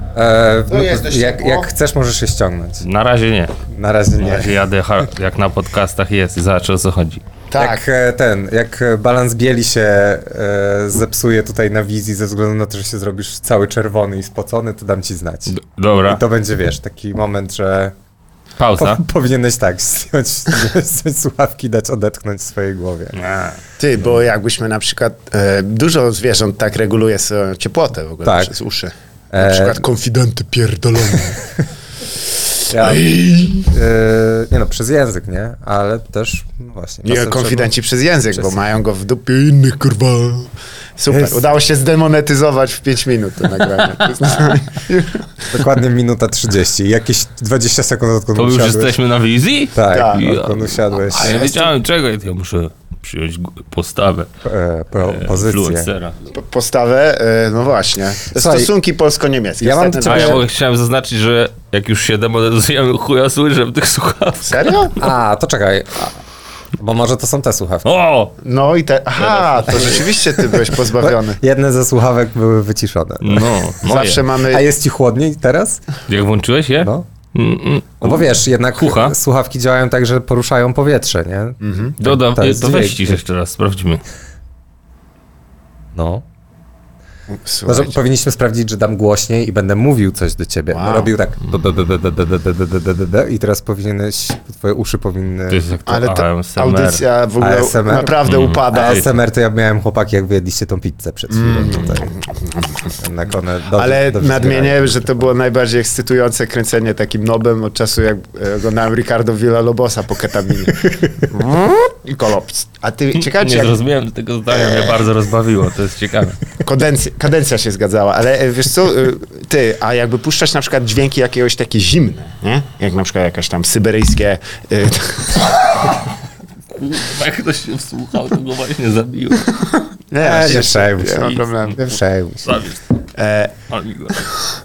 E, no, jesteś jak, ciepło? jak chcesz, możesz się ściągnąć. Na razie nie. Na razie Na nie. razie jadę hard, jak na podcastach jest i zobaczę o co chodzi. Tak. Jak e, ten, jak e, balans bieli się e, zepsuje tutaj na wizji ze względu na to, że się zrobisz cały czerwony i spocony, to dam ci znać. D- dobra, I to będzie, wiesz, taki moment, że po, pauza. powinieneś tak, zdjąć, zdjąć słuchawki, dać odetchnąć w swojej głowie. No. Ty, bo jakbyśmy na przykład, e, dużo zwierząt tak reguluje swoją ciepłotę w ogóle Tak. przez uszy. Na E, przykład konfidenty pierdolone. Ja, e, nie no, przez język, nie? Ale też, no właśnie. Nie, czasem konfidenci przez język, bo Przez- mają go w dupie innych, kurwa. Super, Jest. udało się zdemonetyzować w 5 minut to nagranie. Trzeba, dokładnie minuta 30, jakieś 20 sekund odkąd To już usiadłeś. jesteśmy na wizji? Tak, Tak. odkąd usiadłeś. A ja wiedziałem czego, ja muszę przyjąć g- postawę. E, po, e, pozycję. influencera. Po- Postawę, e, no właśnie. Słuchaj, Stosunki polsko-niemieckie. ja mam do Ostatnio- A ciebie- ja mogę- chciałem zaznaczyć, że jak już się demonetyzujemy, chuja słyszę w tych słuchawkach. Serio? A, to czekaj. A, Bo może to są te słuchawki. O! No i te... Aha, to rzeczywiście ty byłeś pozbawiony. Jedne ze słuchawek były wyciszone. No, moje. Zawsze A mamy... jest ci chłodniej teraz? Jak włączyłeś je? No. Mm, mm. No bo wiesz, jednak Kucha. słuchawki działają tak, że poruszają powietrze, nie? Mhm. Dodam, Tak, To to, jest to weź dźwięk. cisz jeszcze raz, sprawdźmy. No. Może Słuchajcie. powinniśmy sprawdzić, że dam głośniej i będę mówił coś do ciebie. Wow. Robił tak b- b- b- b- b- b- b- b- b- b- b- b- i teraz powinieneś, twoje uszy powinny... To jest jak to Ale ta ASMR. audycja w ogóle ASMR. naprawdę Mm. upada. ASMR to ja miałem chłopaki, jak wyjedliście tą pizzę przed chwilą tutaj. Jednak one dobrze, Mm. Ale dobrze zbierają. nadmienię, że to było najbardziej ekscytujące kręcenie takim nobem od czasu, jak e, oglądałem Ricardo Villalobosa po ketaminie. I kolops. A ty, ciekawe, czy Nie jak zrozumiałem tego zdania, mnie bardzo rozbawiło, to jest ciekawe. kadencja, kadencja się zgadzała, ale e, wiesz co, e, ty, a jakby puszczasz na przykład dźwięki jakiegoś takie zimne, nie? Jak na przykład jakaś tam syberyjskie... e, Kurwa, jak ktoś się wsłuchał, to go właśnie zabiło. Nie, E, nie się- przejmuj nie się. ma problemu. Nie przejmuj się. Zabisz. E, Oni go-